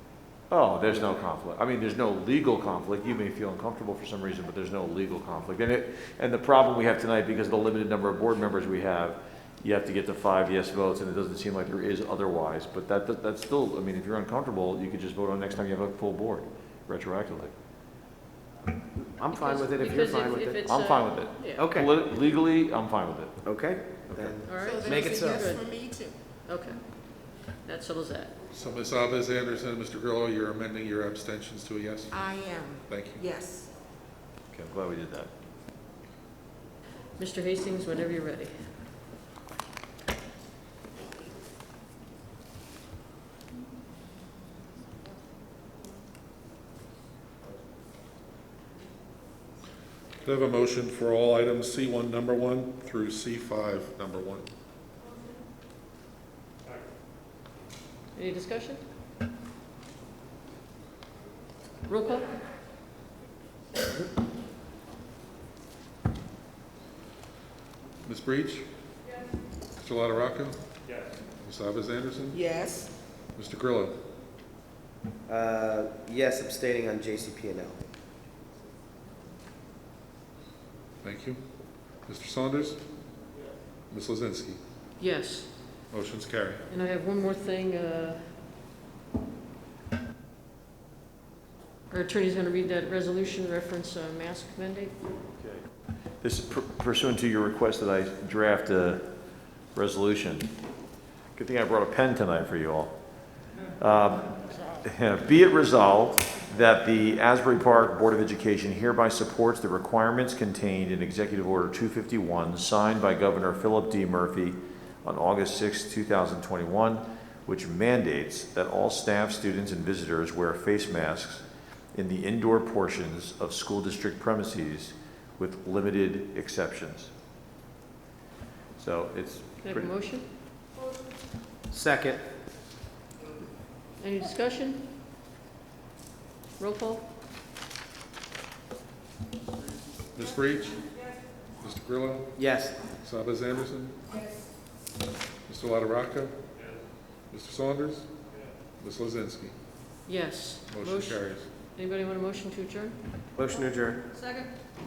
Oh, there's no conflict. I mean, there's no legal conflict. You may feel uncomfortable for some reason, but there's no legal conflict. And it, and the problem we have tonight, because of the limited number of board members we have, you have to get to five yes votes, and it doesn't seem like there is otherwise. But that, that- that's still, I mean, if you're uncomfortable, you could just vote on next time you have a full board retroactively. I'm fine with it if you're Because fine if- with if it. it's I'm a- fine with it. yeah. Okay, Polit- Legally, I'm fine with it. okay. Okay. then. All So right, Make there's it a so. yes for me too. okay. That settles that. So Ms. Alves Anderson, and Mr. Grillo, you're amending your abstentions to a yes? I am, Thank you. yes. Okay, I'm glad we did that. Mr. Hastings, whenever you're ready. Do I have a motion for all items C1, number one, through C5, number one? Any discussion? Roll call? Ms. Breach? Yes. Mr. LaRocco? Yes. Ms. Alves Anderson? Yes, Mr. Grillo? Uh, Yes, abstaining on JCP&L. Thank you. Mr. Saunders? Ms. Lozinski? Yes. Motion's carried. And I have one more thing. uh, Our attorney's going to read that resolution reference uh, mask mandate. This is pur- pursuant to your request that I draft a resolution. Good thing I brought a pen tonight for you all. Um, Be it resolved that the Asbury Park Board of Education hereby supports the requirements contained in Executive Order 251, signed by Governor Philip D. Murphy on August 6, 2021, which mandates that all staff, students, and visitors wear face masks in the indoor portions of school district premises with limited exceptions. So it's, Can I have a motion? Second, Any discussion? Roll call? Ms. Breach? Mr. Grillo? yes. Ms. Alves Anderson? Yes. Mr. LaRocco? Yes. Mr. Saunders? Yes. Ms. Lozinski? Yes. Motion carries. Anybody want a motion to adjourn? Motion adjourned. Second.